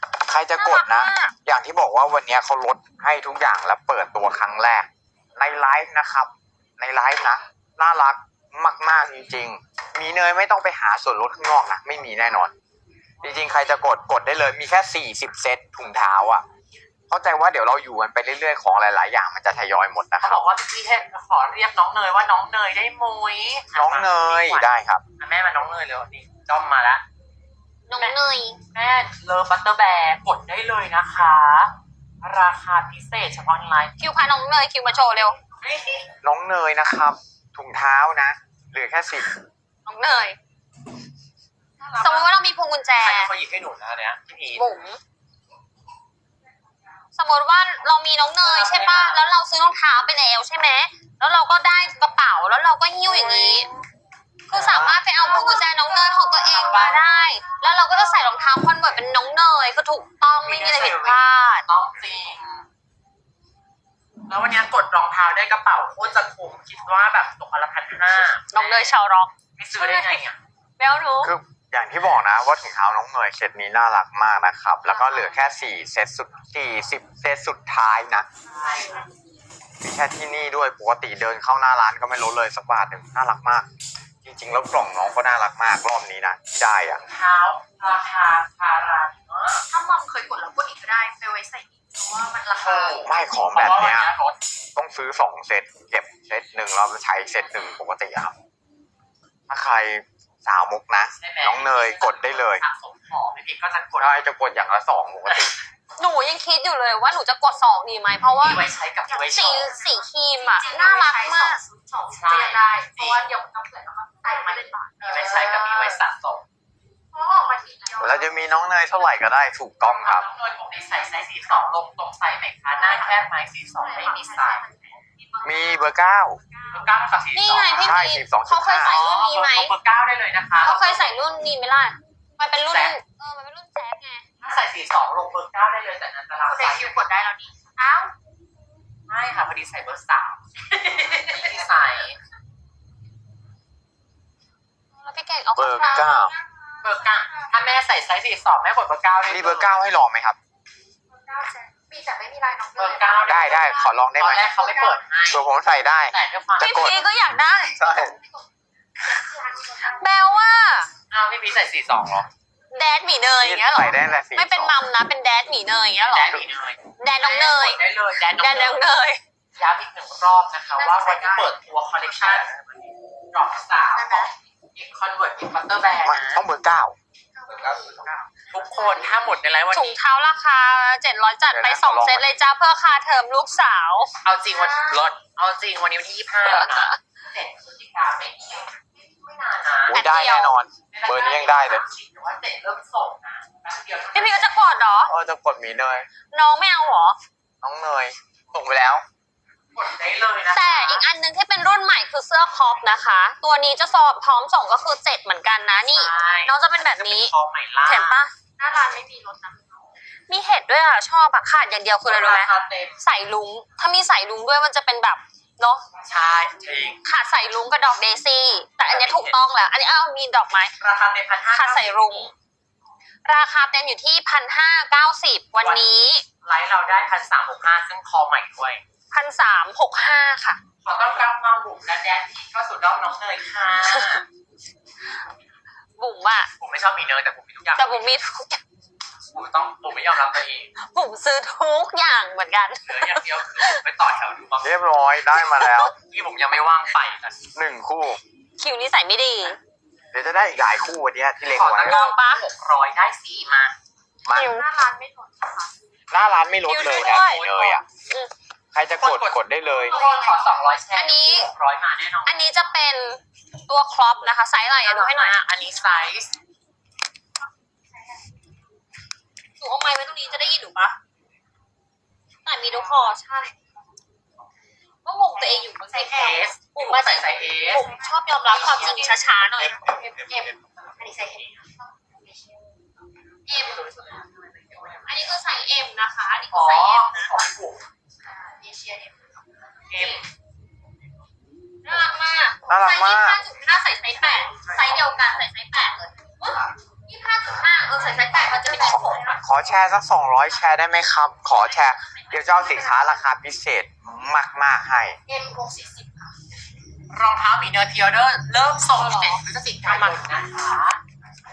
ใครจะกดนะน่ารักมากอย่างที่บอกว่าวันนี้เขาลดให้ทุกอย่างและเปิดตัวครั้งแรก ในไลฟ์นะครับ ในไลฟ์นะ น่ารักมากๆจริงๆ มีเนยไม่ต้องไปหาส่วนลดข้างนอกนะ ไม่มีแน่นอน จริงๆ ใครจะกดกดได้เลย มีแค่ 40 เซตถุงเท้าอะ่ะ เข้าใจว่าเดี๋ยวเราอยู่กันไปเรื่อยๆ ของหลายๆ อย่างมันจะทยอยหมดนะคเขารับ บอกว่าพี่เทนขอเรียกน้องเนยว่าน้องเนยได้มุยน้องเนยได้ครับ อะแม่มาน้องเนยเร็วนี่จ้อมมาแล้ว น้องเนยแม่เลิฟบัตเตอร์แบร์กดได้เลยนะคะ ราคาพิเศษเฉพาะในไลน์คิวพาน้องเนยคิวมาโชว์เร็ว น้องเนยนะครับ ถุงเท้านะ เหลือแค่สิบน้องเนย สมมติว่าเรามีพวงกุญแจใครเป็นคนหยิบให้หนูนะอันเนี้ยพี่พีทบุ๋มสมมติว่าเรามีน้องเนยใช่ป่ะ แล้วเราซื้อรองเท้าไปแล้วใช่ไหม แล้วเราก็ได้กระเป๋า แล้วเราก็หิ้วอย่างนี้ จริงแล้ววันนี้กดรองเท้าได้กระเป๋าโคตรจะคุ้มคิดว่าแบบตกอนละพันห้าน้องเนยชาวร็อกไม่ซื้อได้ไงอะแบลหนูคืออย่างที่บอกนะว่าถุงเท้าน้องเนยเซตนี้น่ารักมากนะครับ แล้วก็เหลือแค่สี่เซตสุดสี่สิบเซตสุดท้ายนะมีแค่ที่นี่ด้วยปกติเดินเข้าหน้าร้านก็ไม่ลดเลยสักบาทหนึ่งน่ารักมาก จริงๆ แล้วกล่องน้องก็น่ารักมากรอบนี้นะที่ได้อะเท้าราคาพารา เนอะถ้ามอมเคยกดแล้วกดอีกก็ได้ไปไว้ใส่อีกเพราะว่ามันราคาไม่ของแบบเนี้ยพราะว่าวัรถต้องซื้อสองเซตเก็บเซตหนึ่งแล้วใช้เซตหนึ่งปกติอะครับถ้าใครสาวมุกนะใช่ไหมน้องเนยกดได้เลยสะสมของพี่พีก็จะกดใช่จะกดอย่างละสองปกติหนูยังคิดอยู่เลยว่าหนูจะกดสองดีไหมเพราะว่าที่ไว้ใช้กับที่ไว้ชสีอบสีครีมอะจริงๆน่ารักมากสองชุดก็ยังได้เพราะว่าเดี๋ยวมันต้องเผื่อแล้วก็ใส่มาเล่นบาทมีไว้ใช้กับมีไว้สะสม เพราะว่าออกมาทีเดียวเราจะมีน้องเนยเท่าไหร่ก็ได้ถูกต้องครับ น้องเนยผมในใส่ไซส์สี่สองลงตรงไซส์ไหนคะหน้าแคบไหมสี่สองไม่มีไซส์มีเบอร์เก้าเบอร์เก้ากับสี่นี่สองไงพี่ใช่พี12.5เขาเคยใส่รุ่นนี้ไหมเบอร์เก้าได้เลยนะคะเขาเคยใส่รุ่นนี้ไหมล่ะมันเป็นรุ่นแซฟเออมันเป็นรุ่นแซฟไงถ้าใส่สี่สองลงเบอร์เก้าได้เลยแต่นั้นตลาดคุณไซเดส์คิวกดได้แล้วนี่อ้าวไม่ค่ะพอดีใส่เบอร์สามที่ไซส์แล้วพี่เก่งเอาเบอร์เก้าเบอร์เก้าถ้า แม่ใส่ไซส์สี่สองแม่กดเบอร์เก้าได้ลยมีเบอร์เก้าให้ลองไหมครับเก้าเซนมีแต่ไม่มีลายน้องเบอร์เก้าได้ได้ขอลองได้ตไหอมนแรกเขาไม่เปิดให้ตัวผมใส่ได้ แต่ด้วยความจะพี่กด พีก็อยากได้ ใช่แบลว่าอ้าวพี่พีใส่สี่สองเหรอแดดหมีเนยอย่างเงี้ยเหรอ ใส่ได้แหละสีไม่เป็นมัมนะ เป็นแดดหมีเนยอย่างเงี้ยเหรอ แดนนี่เนยแดดน้องเนยได้เลยแดนแดดน้น้อองงเนเนยย ย้ำอีกหนึ่งรอบนะคะว่าวันที่เปิดตัวคอลเลคชันดอกสาวของอีกคอนเวิร์ตอีกพัตเตอร์แบร์มันต้องเบอร์เก้า ทุกคนถ้าหมดในไลฟ์วันถุงนี้ เท้าราคา 700 จัดไป2เซตเลยจ้าเพื่อค่าเทอมลูกสาว เอาจริงวันลดเอาจริงวันนี้วันที่ยี่ห้านะเจ็ดพฤศจิกาไม่เที่ยวไม่นานนะอุ้ยได้แน่นอน เบอร์นี้ยังได้เลยหรือว่าเจ็ดเริ่มส่งนะแป๊บเดียวพี่พีก็จะกดเหรอ เออจะกดหมีเนยน้องไม่เอาเหรอ น้องเนยส่งไปแล้ว กดได้เลยนะคะแต่อีกอันหนึงที่เป็นรุ่นใหม่คือเสื้อคอกนะคะ ตัวนี้จะสอบพร้อมส่งก็คือ7เหมือนกันนะนี่ ใช่น้องจะเป็นแบบนี้ จะเป็ทองใหม่ล่าเห็นปะหน้าร้านไม่มีรถนะมีเห็ดด้วยอะชอบอะขาดอย่างเดียวคืออะไรรู้ไหมราคาเต็มใส่ลุงถ้ามีใส่ลุงด้วยมันจะเป็นแบบเนาะใช่จริงขาดใส่ลุงกับดอกเดซี่ แต่อันเนี้ยถูกต้องแล้ว อันนี้อ้าวมีดอกไม้ ราคาเต็มพันห้าขาดใส่รุ้งราคาเต็มอยู่ที่พันห้าเก้าสิบวันนี้ ไลฟ์เราได้พันสามหกห้าซึ่งคอใหม่ด้วย พันสามหกห้าค่ะ ขอต้อนรับมาบุ๋มและแดนที่เข้าสู่ด้อมน้องเนยค่ะบุ๋มอะผมไม่ชอบหมีเนยแต่ผมมีทุกอย่างแต่บุ๋มมีทุกอย่างผมต้องผมไม่ยอมรับตัวเองบุ๋มซื้อทุกอย่างเหมือนกันเหลืออย่างเดียวคือผมไปต่อแถวดูบางเรียบร้อยได้มาแล้วที่ผมยังไม่ว่างไปแต่หนึ่งคู่ คิวนี้ใส่ไม่ดี เดี๋ยวจะได้อีกหลายคู่วันเนี้ยที่เล็งขอไว้ตั้งลองปะหกร้อยได้สี่มามาคิวหน้าร้านไม่ลดนะคะหน้าร้านไม่ลดเลยนะคิวด้วยหมีเนยอะอืม ใครจะกดกดได้เลย ทุกคนขอสองร้อยแชร์อันนี้หกร้อยมาแน่นอนอันนี้จะเป็นตัวครอปนะคะไซส์อะไรอะดูให้หน่อยอันนี้ไซส์หนูเอาไม้ไว้ตรงนี้จะได้ยินหนูปะแต่มีทุกคอใช่ก็งงตัวเองอยู่บนไซไซส์ส์เอสบุ๋มมามาใส่ใส่ไซส์เอสบุ๋มชอบยอมรับความจริงช้าๆหน่อยเอ็มเอ็มอันนี้ใส่เอ็มเอ็มอันนี้คือไซส์เอ็มนะคะ อันนี้คือ๋ออไซส์เอ็มนะ ของบุ๋ม เอเชียเอ็มเอ็มน่ารักมากน่ารักมาก ไซส์ยี่ห้าจุดห้าใส่ไซส์แปดไซส์เดียวกันใส่ไซส์แปดเลยยี่ห้าจุดห้าเออใส่ไซส์แปดมันจะเป็นยี่หกอะขอแชร์สักสองร้อยแชร์ได้ไหมครับ ขอแชร์ เดี๋ยวจะเอาสินค้าราคาพิเศษมาก ๆ ให้ เอ็มวงสี่สิบค่ะรองเท้าหมีเนอร์เทียเดอร์เริ่มส่งเจ็ดพฤศจิกายนนะคะ